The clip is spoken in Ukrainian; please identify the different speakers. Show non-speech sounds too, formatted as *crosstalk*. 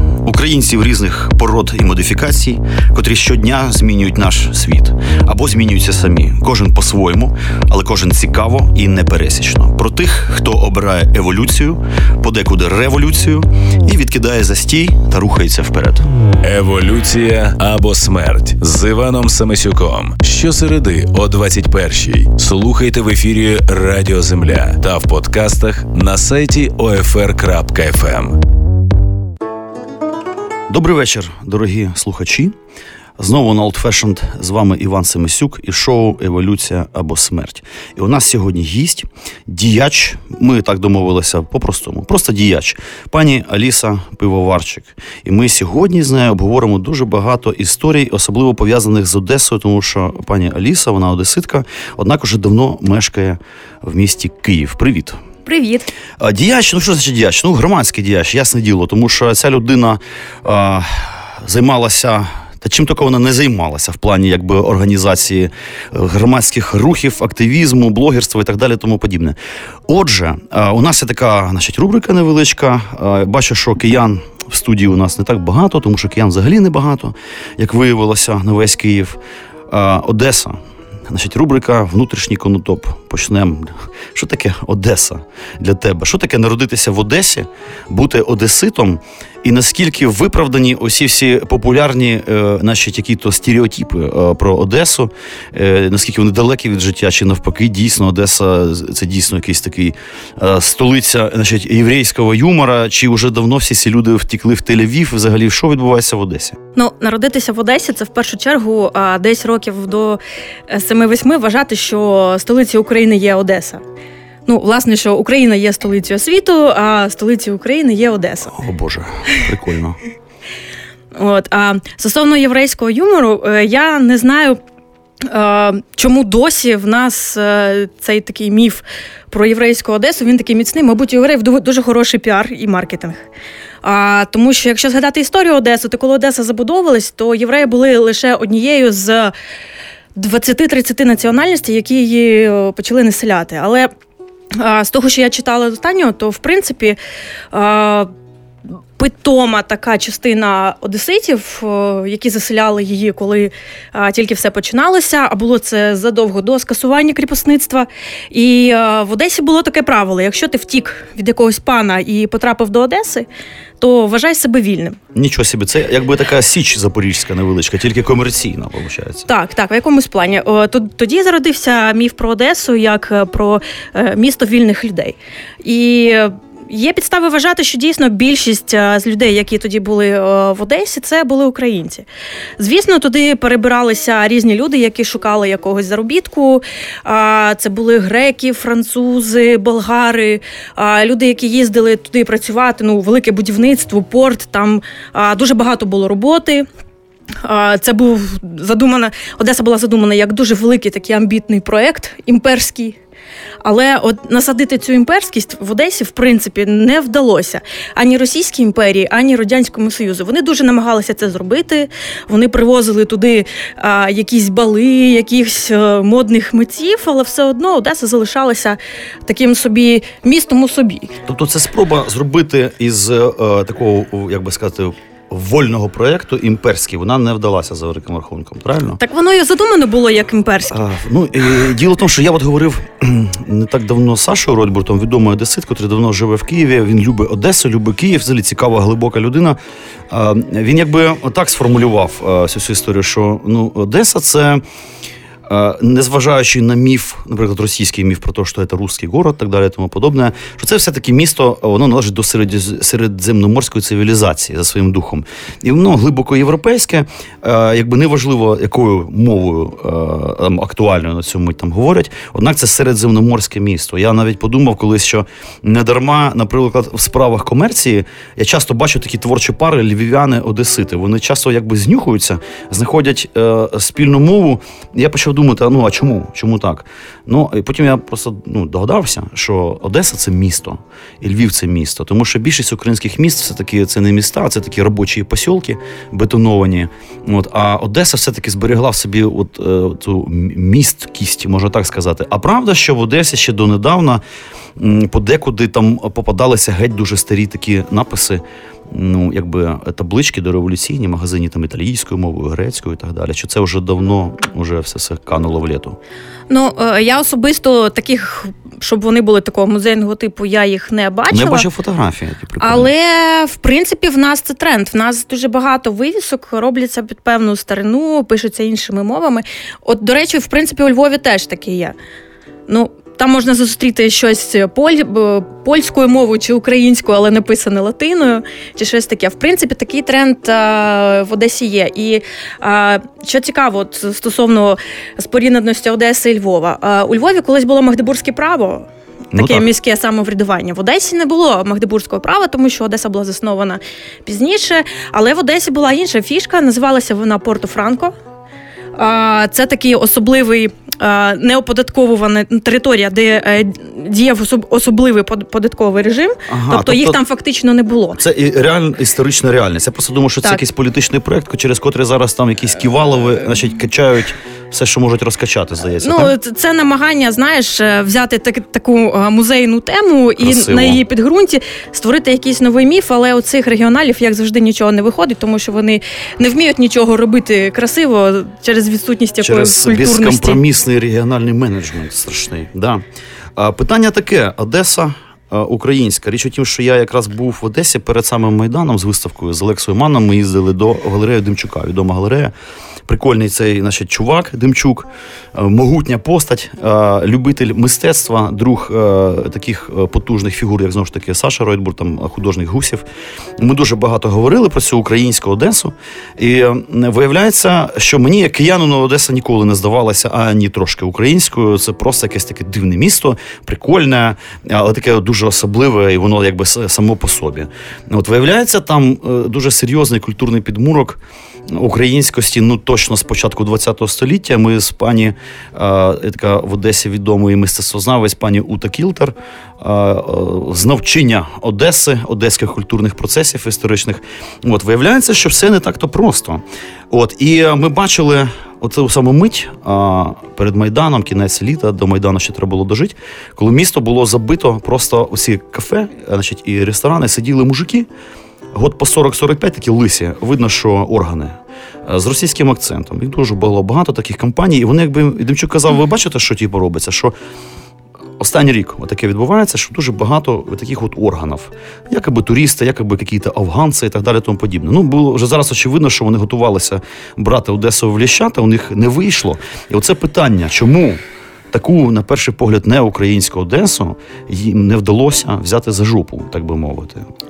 Speaker 1: українців різних пород і модифікацій, котрі щодня змінюють наш світ або змінюються самі. Кожен по-своєму, але кожен цікаво і непересічно. Про тих, хто обирає еволюцію, подекуди революцію і відкидає застій та рухається вперед.
Speaker 2: Еволюція або смерть з Іваном Самисюком. Щосереди о 21-й. Слухайте в ефірі Радіо Земля та в подкастах на сайті OFR.FM.
Speaker 1: Добрий вечір, дорогі слухачі. Знову на Old Fashioned з вами Іван Семисюк і шоу Еволюція або смерть. І у нас сьогодні гість, діяч. Ми так домовилися по-простому. Просто діяч, пані Аліса Пивоварчик. І ми сьогодні з нею обговоримо дуже багато історій, особливо пов'язаних з Одесою, тому що пані Аліса, вона одеситка, однак уже давно мешкає в місті Київ. Привіт.
Speaker 3: Привіт.
Speaker 1: Діяч, ну що значить діяч? Ну, громадський діяч, ясне діло, тому що ця людина а, займалася. Та чим тільки вона не займалася в плані якби організації громадських рухів, активізму, блогерства і так далі, тому подібне. Отже, у нас є така значить, рубрика невеличка. Бачу, що киян в студії у нас не так багато, тому що киян взагалі не багато, як виявилося на весь Київ. Одеса. Значить, рубрика Внутрішній конотоп. Почнемо. Що таке Одеса для тебе? Що таке народитися в Одесі, бути одеситом? І наскільки виправдані усі всі популярні е, наші які-то стереотипи е, про Одесу, е, наскільки вони далекі від життя, чи навпаки, дійсно Одеса це дійсно якийсь такий е, столиця значить, єврейського юмора, чи вже давно всі ці люди втікли в Тель-Авів? Взагалі, що відбувається в Одесі?
Speaker 3: Ну, народитися в Одесі це в першу чергу десь років до 7-8 вважати, що столицею України є Одеса. Ну, власне, що Україна є столицею світу, а столицею України є Одеса.
Speaker 1: О Боже, прикольно. *laughs*
Speaker 3: От а стосовно єврейського юмору, е, я не знаю. Е, чому досі в нас е, цей такий міф про єврейську Одесу? Він такий міцний, мабуть, у євреїв дуже хороший піар і маркетинг. А, Тому що, якщо згадати історію Одеси, то коли Одеса забудовувалась, то євреї були лише однією з 20-30 національностей, які її почали населяти. Але з того, що я читала останнього, то в принципі. Питома така частина одеситів, які заселяли її, коли тільки все починалося. А було це задовго до скасування кріпосництва. І в Одесі було таке правило: якщо ти втік від якогось пана і потрапив до Одеси, то вважай себе вільним.
Speaker 1: Нічого собі, це якби така січ запорізька невеличка, тільки комерційна, виходить.
Speaker 3: Так, так, в якомусь плані. Тоді зародився міф про Одесу як е, про е, місто вільних людей. І Є підстави вважати, що дійсно більшість е, з людей, які тоді були е, в Одесі, це були українці. Звісно, туди перебиралися різні люди, які шукали якогось заробітку. Це були греки, французи, болгари, люди, які їздили туди працювати. Ну, велике будівництво, порт. Там дуже багато було роботи. Це був задумана Одеса була задумана як дуже великий такий амбітний проект імперський. Але от насадити цю імперськість в Одесі, в принципі, не вдалося ані Російській імперії, ані Радянському Союзу. Вони дуже намагалися це зробити. Вони привозили туди а, якісь бали, якихось е, модних митців, але все одно Одеса залишалася таким собі містом у собі.
Speaker 1: Тобто, це спроба зробити із е, такого, як би сказати, вольного проєкту імперський вона не вдалася за великим рахунком. Правильно?
Speaker 3: Так воно і задумано було як імперське. А,
Speaker 1: Ну і діло в тому, що я от говорив не так давно з Сашою Ротьбуртом, відомий одесит, який давно живе в Києві. Він любить Одесу, любить Київ, взагалі цікава, глибока людина. А, Він якби отак сформулював всю цю історію, що ну Одеса це. Е, незважаючи на міф, наприклад, російський міф про те, що це русський город, так далі, тому подобне, що це все-таки місто, воно належить до середземноморської цивілізації за своїм духом. І воно глибоко європейське, е, якби неважливо, якою мовою е, актуальною на цьому там говорять, однак це середземноморське місто. Я навіть подумав колись, що не дарма, наприклад, в справах комерції я часто бачу такі творчі пари львів'яни, одесити. Вони часто якби знюхуються, знаходять спільну мову. Я почав думати, думаєте, ну а чому? Чому так? Ну і потім я просто ну, догадався, що Одеса це місто, і Львів це місто. Тому що більшість українських міст все-таки це не міста, це такі робочі посілки бетоновані. От, А Одеса все-таки зберегла в собі от, е, ту місткість, можна так сказати. А правда, що в Одесі ще донедавна подекуди там попадалися геть дуже старі такі написи ну, якби таблички дореволюційні, магазині там італійською мовою, грецькою і так далі. Чи це вже давно вже все все кануло в літу?
Speaker 3: Ну е, я особисто таких, щоб вони були такого музейного типу, я їх не бачила.
Speaker 1: Не бачив фотографії.
Speaker 3: Але в принципі в нас це тренд. В нас дуже багато вивісок робляться під певну старину, пишуться іншими мовами. От, до речі, в принципі, у Львові теж таке є. Ну, там можна зустріти щось поль, польською мовою чи українською, але написане латиною, чи щось таке. В принципі, такий тренд а, в Одесі є. І а, що цікаво, от, стосовно спорідненості Одеси і Львова, а, у Львові колись було Магдебурзьке право. Ну таке ну, міське самоврядування. В Одесі не було Магдебурзького права, тому що Одеса була заснована пізніше. Але в Одесі була інша фішка, називалася вона Порто Франко. Це такий особливий неоподатковувана територія, де е, діяв особливий податковий режим, ага, тобто, тобто їх там фактично не було.
Speaker 1: Це і реальна історична реальність. Я просто думаю, що так. це якийсь політичний проект, через котрий зараз там якісь ківалови, значить, качають все, що можуть розкачати, здається.
Speaker 3: Ну
Speaker 1: так?
Speaker 3: це намагання, знаєш, е, взяти так, таку е, музейну тему Красиво. і на її підґрунті створити якийсь новий міф, але у цих регіоналів, як завжди, нічого не виходить, тому що вони не вміють нічого робити красиво через відсутність якоїсь
Speaker 1: через безкомпромісний регіональний менеджмент. Страшний. Да. А, Питання таке: Одеса. Українська річ у тім, що я якраз був в Одесі перед самим майданом з виставкою з Олексою Маном. Ми їздили до галереї Демчука, відома галерея прикольний цей значить, чувак Демчук, е, могутня постать, е, любитель мистецтва, друг е, таких потужних фігур, як знову ж таки Саша Ройтбур, там художник Гусів. Ми дуже багато говорили про цю українську Одесу. І виявляється, що мені, як киянину, Одеса ніколи не здавалася ані трошки українською. Це просто якесь таке дивне місто, прикольне, але таке дуже особливе, і воно якби само по собі. От виявляється, там дуже серйозний культурний підмурок українськості, ну точно з початку ХХ століття. Ми з пані е, така в Одесі відомої мистецтвознавець пані Ута Кілтер е, е, з навчання Одеси, одеських культурних процесів історичних. От виявляється, що все не так-то просто. От і ми бачили. Оцю саму мить перед Майданом, кінець літа, до Майдану ще треба було дожити, коли місто було забито просто усі кафе, значить, і ресторани сиділи мужики, Год по 40-45 такі лисі, видно, що органи е, з російським акцентом. Їх дуже було багато таких компаній. І вони, якби Демчук казав, ви бачите, що типу робиться? Що останній рік таке відбувається, що дуже багато таких от органів, якоби туристи, якоби якісь афганці і так далі, тому подібне. Ну, було вже зараз очевидно, що вони готувалися брати Одесу в Ліщата, у них не вийшло. І оце питання, чому? Таку, на перший погляд, не українську Одесу їм не вдалося взяти за жопу, так би мовити.